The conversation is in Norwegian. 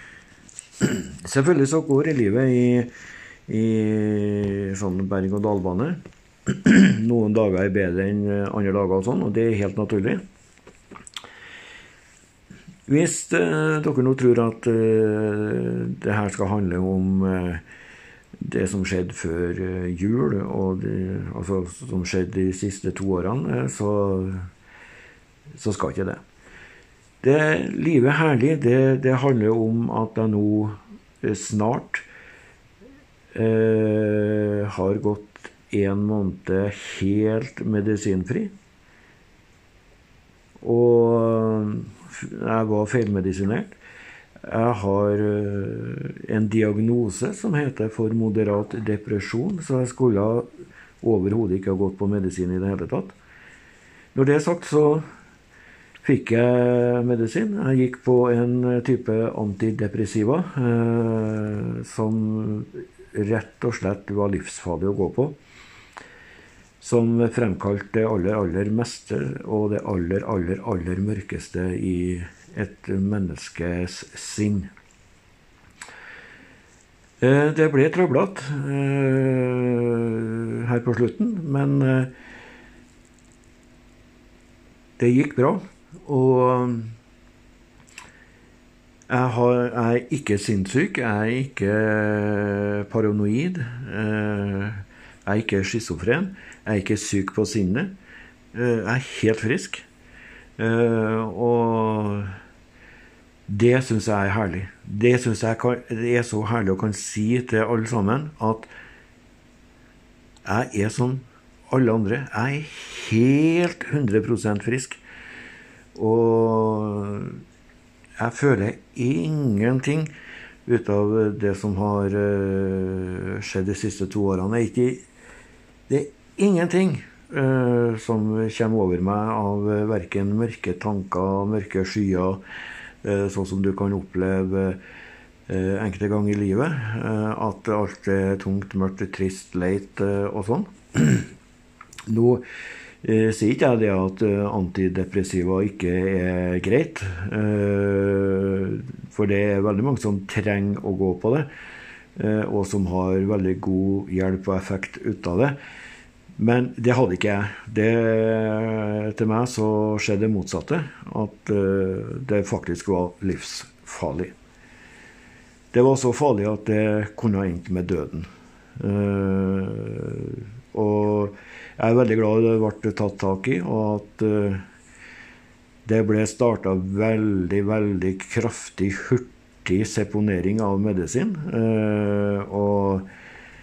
Selvfølgelig så går livet i, i sånn berg-og-dal-bane. Noen dager er bedre enn andre dager, og sånn, og det er helt naturlig. Hvis uh, dere nå tror at det her skal handle om det som skjedde før eh, jul, og det, altså som skjedde de siste to årene, så, så skal ikke det. Det Livet herlig, det, det handler om at jeg nå eh, snart eh, har gått en måned helt medisinfri. Og jeg var feilmedisinert. Jeg har eh, en diagnose som heter for moderat depresjon, så jeg skulle overhodet ikke ha gått på medisin i det hele tatt. Når det er sagt, så fikk jeg medisin. Jeg gikk på en type antidepressiva eh, som rett og slett var livsfarlig å gå på. Som fremkalte det aller, aller meste og det aller, aller, aller mørkeste i et menneskes sinn. Eh, det ble trøblete eh, her på slutten, men eh, det gikk bra. Og jeg, er ikke sinnssyk, jeg er ikke paranoid. Jeg er ikke schizofren, jeg er ikke syk på sinnet. Jeg er helt frisk. Og det syns jeg er herlig. Det syns jeg er så herlig å kan si til alle sammen at jeg er som alle andre. Jeg er helt 100% frisk. Og jeg føler ingenting ut av det som har eh, skjedd de siste to årene. Det er ingenting uh, som kommer over meg av verken mørke tanker, mørke skyer Eh, sånn som du kan oppleve eh, enkelte ganger i livet. Eh, at alt er tungt, mørkt, trist, leit og sånn. Nå sier ikke jeg det at antidepressiva ikke er greit. For det er veldig mange som trenger å gå på det, og som har veldig god hjelp og effekt ut av det. Men det hadde ikke jeg. Det, til meg så skjedde det motsatte. At uh, det faktisk var livsfarlig. Det var så farlig at det kunne ha endt med døden. Uh, og jeg er veldig glad det ble tatt tak i, og at uh, det ble starta veldig, veldig kraftig, hurtig seponering av medisin. og